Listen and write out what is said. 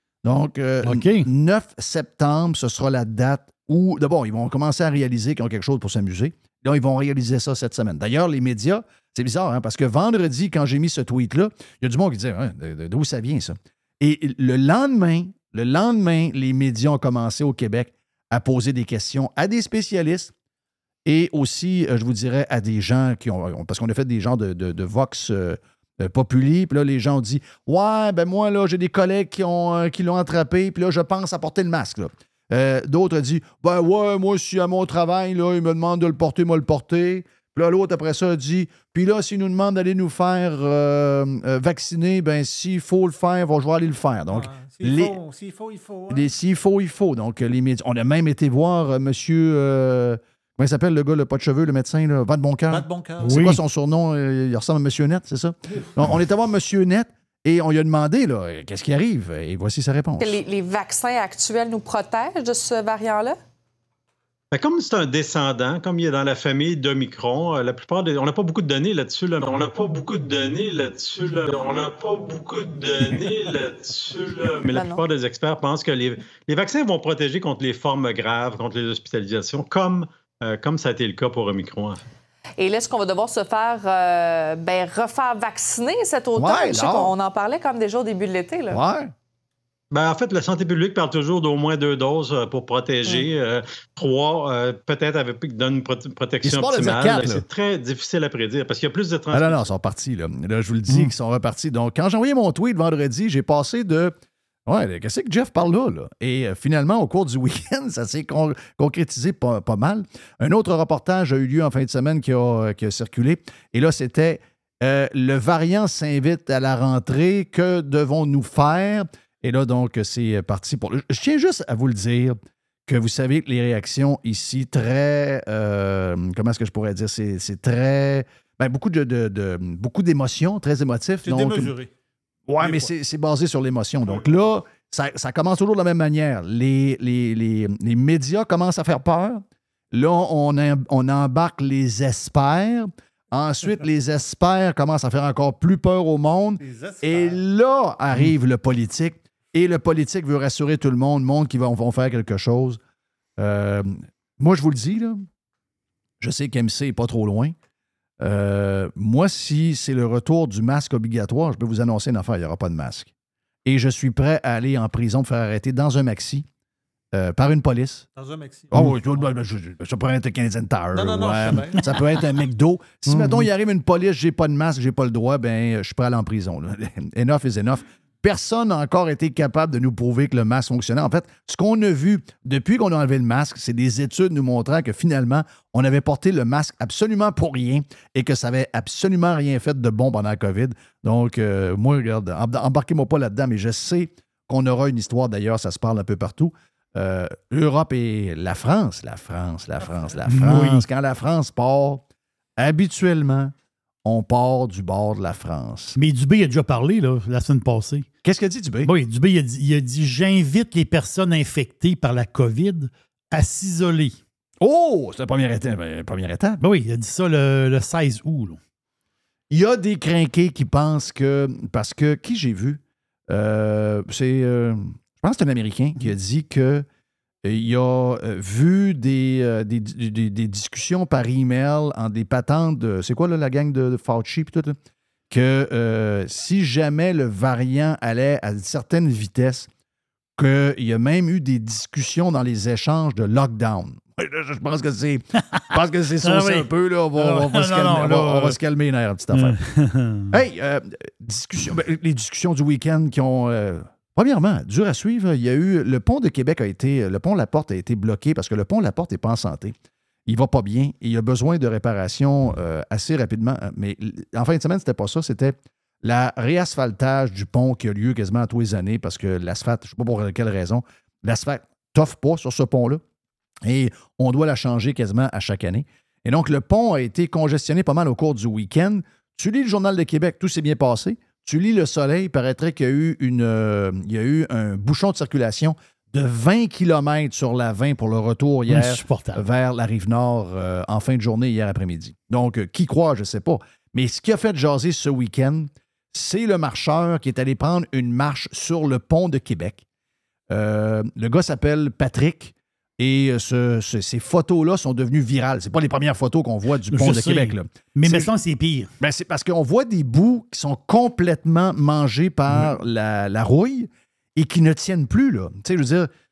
Donc, euh, OK. 9 septembre, ce sera la date où, d'abord, ils vont commencer à réaliser qu'ils ont quelque chose pour s'amuser. Donc, ils vont réaliser ça cette semaine. D'ailleurs, les médias, c'est bizarre, hein, parce que vendredi, quand j'ai mis ce tweet-là, il y a du monde qui disait Hein, d'où ça vient, ça? Et le lendemain, le lendemain, les médias ont commencé au Québec à poser des questions à des spécialistes et aussi, euh, je vous dirais, à des gens qui ont. Parce qu'on a fait des gens de, de- de Vox euh, Populi, puis là, les gens ont dit Ouais, ben moi, là, j'ai des collègues qui, ont, euh, qui l'ont attrapé, puis là, je pense à porter le masque. là. Euh, D'autres ont dit Ben ouais, moi, si à mon travail, là, ils me demandent de le porter, moi, le porter. Puis là, l'autre, après ça, a dit Puis là, s'ils nous demandent d'aller nous faire euh, euh, vacciner, ben s'il faut le faire, bon, je vais aller le faire. Donc, Ah, S'il les- faut, s'il faut, il faut. hein. S'il faut, il faut. Donc, euh, les médias. On a même été voir euh, monsieur. Comment il s'appelle le gars, le pas de cheveux, le médecin, là, Van Boncoeur? Pas de bon cœur. C'est Oui. quoi son surnom? Euh, Il ressemble à Monsieur Net, c'est ça? Donc, on est allé voir Monsieur Net et on lui a demandé, là, qu'est-ce qui arrive? Et voici sa réponse. Que les, les vaccins actuels nous protègent de ce variant-là? Ben, comme c'est un descendant, comme il est dans la famille d'Omicron, euh, la plupart des. On n'a pas beaucoup de données là-dessus. Là. On n'a pas beaucoup de données là-dessus. Là. On n'a pas beaucoup de données là-dessus. Là. Mais la Ben non. plupart des experts pensent que les, les vaccins vont protéger contre les formes graves, contre les hospitalisations, comme, euh, comme ça a été le cas pour Omicron. en fait. Et là, est-ce qu'on va devoir se faire euh, ben, refaire vacciner cet automne? Ouais, Je sais non. qu'on en parlait comme déjà au début de l'été. Là. Ouais. Ben, en fait, la santé publique parle toujours d'au moins deux doses euh, pour protéger. Euh, trois, euh, peut-être avec donne une prote- protection Ils optimale. quatre. C'est très difficile à prédire parce qu'il y a plus de Ah transmission. non, non, ils sont partis, là. Là, je vous le dis, qu'ils sont repartis. Donc, quand j'ai envoyé mon tweet vendredi, j'ai passé de. Ouais, qu'est-ce que Jeff parle là? là? Et euh, finalement, au cours du week-end, ça s'est con- concrétisé pas, pas mal. Un autre reportage a eu lieu en fin de semaine qui a, euh, qui a circulé. Et là, c'était euh, Le variant s'invite à la rentrée. Que devons-nous faire? Et là, donc, c'est parti pour. Je tiens juste à vous le dire que vous savez que les réactions ici, très. euh, comment est-ce que je pourrais dire? C'est très. ben, beaucoup de, de- de- beaucoup d'émotions, très émotifs. C'est démesuré. Ouais, mais c'est basé sur l'émotion. Donc là, ça, ça commence toujours de la même manière. Les, les, les- les médias commencent à faire peur. Là, on, on embarque les experts. Ensuite, les experts commencent à faire encore plus peur au monde. Et là arrive le politique. Et le politique veut rassurer tout le monde, le monde qui vont, vont faire quelque chose. Euh, moi, je vous le dis, là, je sais qu'MC n'est pas trop loin. Euh, moi, si c'est le retour du masque obligatoire, je peux vous annoncer une affaire, il n'y aura pas de masque. Et je suis prêt à aller en prison me faire arrêter dans un maxi euh, par une police. Dans un maxi. Oh, oui, ça pourrait être un Canadian Tire. Non, non, non, ouais. Ça peut être un McDo. Si, Mhm. mettons, il arrive une police, j'ai pas de masque, j'ai pas le droit, ben, je suis prêt à aller en prison. là. enough is enough. Personne n'a encore été capable de nous prouver que le masque fonctionnait. En fait, ce qu'on a vu depuis qu'on a enlevé le masque, c'est des études nous montrant que finalement, on avait porté le masque absolument pour rien et que ça avait absolument rien fait de bon pendant la COVID. Donc, euh, moi, regarde, em- embarquez-moi pas là-dedans, mais je sais qu'on aura une histoire d'ailleurs, ça se parle un peu partout. Euh, L'Europe et la France, la France, la France, la France. Quand la France part, habituellement, on part du bord de la France. Mais Dubé a déjà parlé là, la semaine passée. Qu'est-ce que dit Dubé? Oui, Dubé il a dit, il a dit J'invite les personnes infectées par la COVID à s'isoler. Oh, c'est la première étape. euh, première étape. Ben oui, il a dit ça le, le 16 août. là. Il y a des crinqués qui pensent que. Parce que, qui j'ai vu? Euh, c'est. euh, je pense que c'est un Américain qui a dit que. Euh, Il a euh, vu des, euh, des, des- des discussions par email en des patentes de. C'est quoi là, la gang de, de Fauci et tout? là? Que euh, si jamais le variant allait à une certaine vitesse, qu'il y a même eu des discussions dans les échanges de lockdown. Je pense que c'est. Je pense que c'est ça Ah oui. un peu, là. On va, on va non, se non, calmer, non, on va- là, on va se calmer les nerfs, petite affaire. Hey, euh, discussion, ben, les discussions du week-end qui ont. euh, Premièrement, dur à suivre, il y a eu. Le pont de Québec a été. Le pont La Porte a été bloqué parce que le pont La Porte n'est pas en santé. Il va pas bien il a besoin de réparation euh, assez rapidement. Mais en fin de semaine, c'était pas ça. C'était la réasphaltage du pont qui a lieu quasiment à tous les années parce que l'asphalte, je ne sais pas pour quelle raison, l'asphalte t'offre pas sur ce pont-là. Et on doit la changer quasiment à chaque année. Et donc, le pont a été congestionné pas mal au cours du week-end. Tu lis le Journal de Québec, tout s'est bien passé. Tu lis Le Soleil, il paraîtrait qu'il y a eu, une, euh, il y a eu un bouchon de circulation de 20 km sur la 20 pour le retour hier vers la rive nord euh, en fin de journée hier après-midi. Donc, euh, qui croit, je ne sais pas. Mais ce qui a fait jaser ce week-end, c'est le marcheur qui est allé prendre une marche sur le pont de Québec. Euh, le gars s'appelle Patrick et euh, ce- ce- ces photos-là sont devenues virales. C'est pas les premières photos qu'on voit du pont Je de sais. Québec. Là. Mais maintenant, c'est pire. Ben, c'est parce qu'on voit des bouts qui sont complètement mangés par la, la rouille et qui ne tiennent plus. Là. Tu sais, je veux dire.